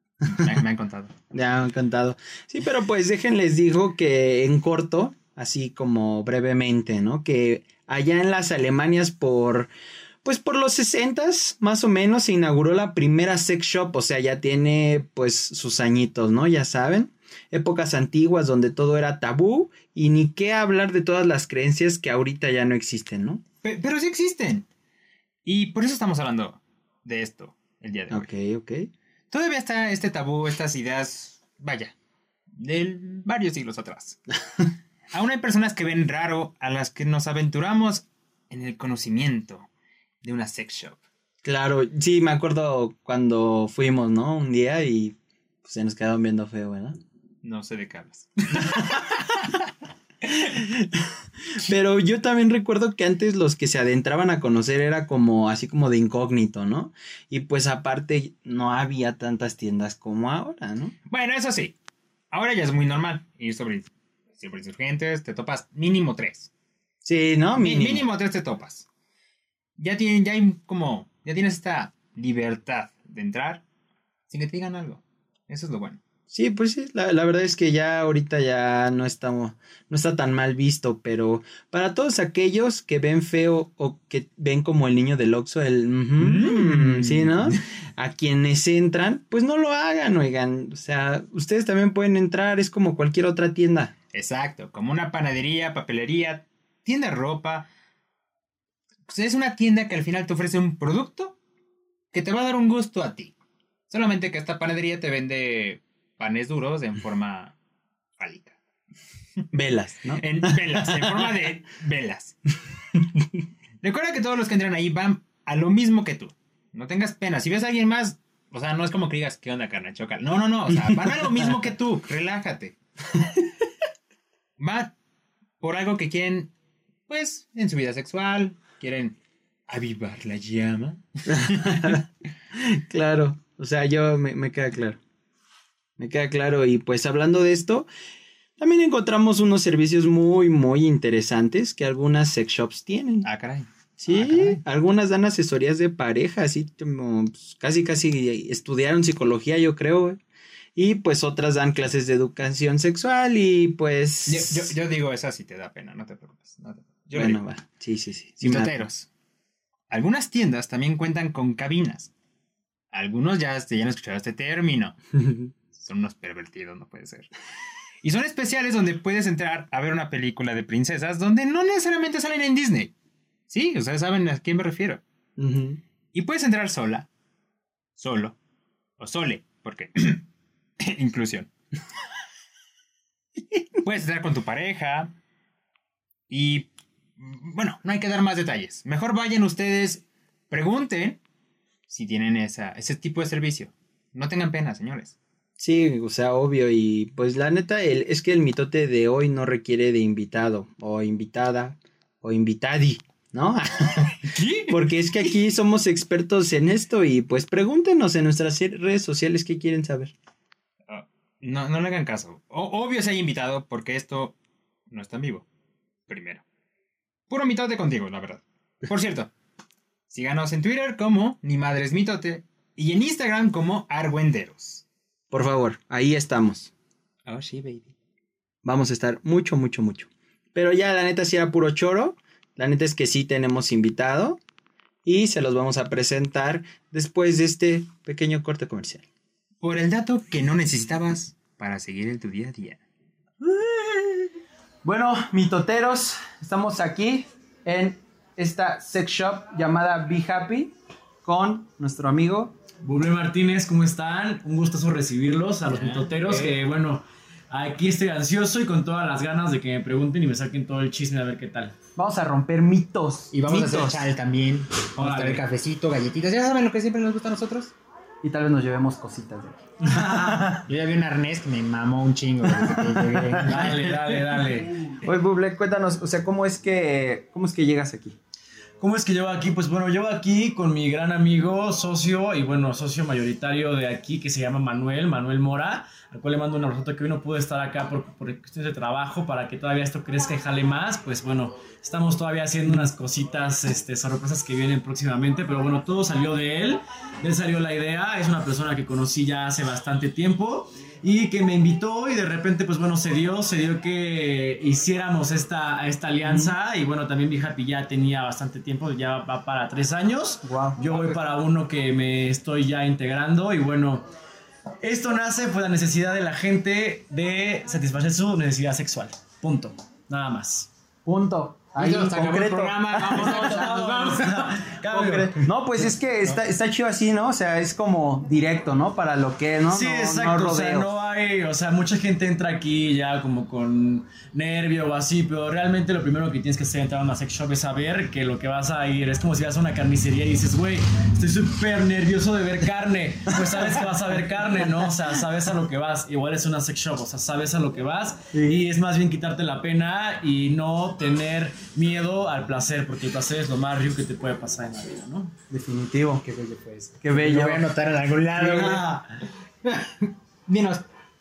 Me, me han contado. ya me han contado. Sí, pero pues déjenles digo que en corto así como brevemente, ¿no? Que allá en las Alemanias por, pues por los 60 más o menos se inauguró la primera sex shop, o sea, ya tiene pues sus añitos, ¿no? Ya saben, épocas antiguas donde todo era tabú y ni qué hablar de todas las creencias que ahorita ya no existen, ¿no? Pero, sí existen. Y por eso estamos hablando de esto el día de hoy. Ok, ok. Todavía está este tabú, estas ideas, vaya, de varios siglos atrás. Aún hay personas que ven raro a las que nos aventuramos en el conocimiento de una sex shop. Claro, sí, me acuerdo cuando fuimos, ¿no? Un día y pues, se nos quedaron viendo feo, ¿verdad? No sé de qué hablas. Pero yo también recuerdo que antes los que se adentraban a conocer era como así como de incógnito, ¿no? Y pues aparte no había tantas tiendas como ahora, ¿no? Bueno, eso sí. Ahora ya es muy normal ir sobre siempre insurgentes, te topas mínimo tres. Sí, ¿no? Mínimo. mínimo tres te topas. Ya, tienen, ya hay como, ya tienes esta libertad de entrar sin que te digan algo. Eso es lo bueno. Sí, pues sí, la, verdad es que ya ahorita ya no está, no está tan mal visto, pero para todos aquellos que ven feo o que ven como el niño del Oxxo, el... Mm. sí, ¿no? A quienes entran, pues no lo hagan, oigan. O sea, ustedes también pueden entrar, es como cualquier otra tienda. Exacto, como una panadería, papelería, tienda de ropa. Pues es una tienda que al final te ofrece un producto que te va a dar un gusto a ti. Solamente que esta panadería te vende panes duros en forma fálica. Velas, ¿no? En velas, en forma de velas. Recuerda que todos los que entran ahí van a lo mismo que tú. No tengas pena. Si ves a alguien más, o sea, no es como que digas, ¿qué onda, carne choca? No, no, no. O sea, van a lo mismo que tú. Relájate. Va por algo que quieren, pues, en su vida sexual. Quieren avivar la llama. claro. O sea, yo me, me queda claro. Me queda claro. Y pues hablando de esto, también encontramos unos servicios muy, muy interesantes que algunas sex shops tienen. Ah, caray. Sí, ah, algunas dan asesorías de pareja, así como pues, casi, casi estudiaron psicología, yo creo. Y pues otras dan clases de educación sexual y pues... Yo, digo, esa sí te da pena, no te preocupes. bueno, va. Sí, sí, sí. Mitoteros. Algunas tiendas también cuentan con cabinas. Algunos ya, ya han escuchado este término. Son unos pervertidos, no puede ser. Y son especiales donde puedes entrar a ver una película de princesas donde no necesariamente salen en Disney. Sí, ustedes saben a quién me refiero. Y puedes entrar sola, solo, o sole, porque inclusión. puedes entrar con tu pareja y bueno, no hay que dar más detalles. Mejor vayan ustedes, pregunten si tienen esa, ese tipo de servicio. No tengan pena, señores. Sí, o sea, obvio. Y pues la neta, el, es que el mitote de hoy no requiere de invitado o invitada o invitadi. ¿no? Porque es que aquí somos expertos en esto y pues pregúntenos en nuestras redes sociales qué quieren saber. No, no le hagan caso. obvio se hay invitado porque esto no está en vivo. Primero. Puro mitote contigo, la verdad. Por cierto, síganos en Twitter como Ni Madres Mitote y en Instagram como Argüenderos. Por favor, ahí estamos. Oh, sí, baby. Vamos a estar mucho, mucho, mucho. Pero ya la neta si era puro choro. La neta es que sí tenemos invitado y se los vamos a presentar después de este pequeño corte comercial. Por el dato que no necesitabas para seguir en tu día a día. Bueno, mitoteros, estamos aquí en esta sex shop llamada Be Happy con nuestro amigo Buble Martínez, ¿cómo están? Un gustoso recibirlos a los mitoteros que bueno, aquí estoy ansioso y con todas las ganas de que me pregunten y me saquen todo el chisme a ver qué tal. Vamos a romper mitos. Y vamos a hacer chal también. Vamos a traer cafecito, galletitas. Ya saben lo que siempre nos gusta a nosotros. Y tal vez nos llevemos cositas de aquí. Yo ya vi un arnés que me mamó un chingo dale, dale, dale. Oye, Buble, cuéntanos, o sea, ¿cómo es que, cómo es que llegas aquí? ¿Cómo es que llevo aquí? Pues bueno, llevo aquí con mi gran amigo, socio y bueno, socio mayoritario de aquí que se llama Manuel, Manuel Mora, al cual le mando un abrazo que hoy no pude estar acá por, por cuestiones de trabajo para que todavía esto crezca y jale más. Pues bueno, estamos todavía haciendo unas cositas, este, sorpresas que vienen próximamente, pero bueno, todo salió de él, él salió la idea, es una persona que conocí ya hace bastante tiempo y que me invitó y de repente pues bueno se dio, se dio que hiciéramos esta, esta alianza y bueno también mi happy ya tenía bastante tiempo, ya va para tres años, yo voy para uno que me estoy ya integrando y bueno esto nace por la necesidad de la gente de satisfacer su necesidad sexual, punto, nada más. Punto. Ahí, concreto. Programa, vamos, vamos, vamos. no, pues es que está, está chido así, ¿no? O sea, es como directo, ¿no? Para lo que, ¿no? Sí, exacto. o sea, no hay, o sea, mucha gente entra aquí ya como con nervio o así, pero realmente lo primero que tienes que hacer entrar a una sex shop es saber que lo que vas a ir es como si vas a una carnicería y dices, güey, estoy súper nervioso de ver carne. Pues sabes que vas a ver carne, ¿no? O sea, sabes a lo que vas. Igual es una sex shop, o sea, sabes a lo que vas. Y es más bien quitarte la pena y no tener miedo al placer, porque el placer es lo más rico que te puede pasar en la vida, ¿no? Definitivo. Qué bello fue eso. Qué bello. Lo voy a anotar en algún lado. Ah. Dinos,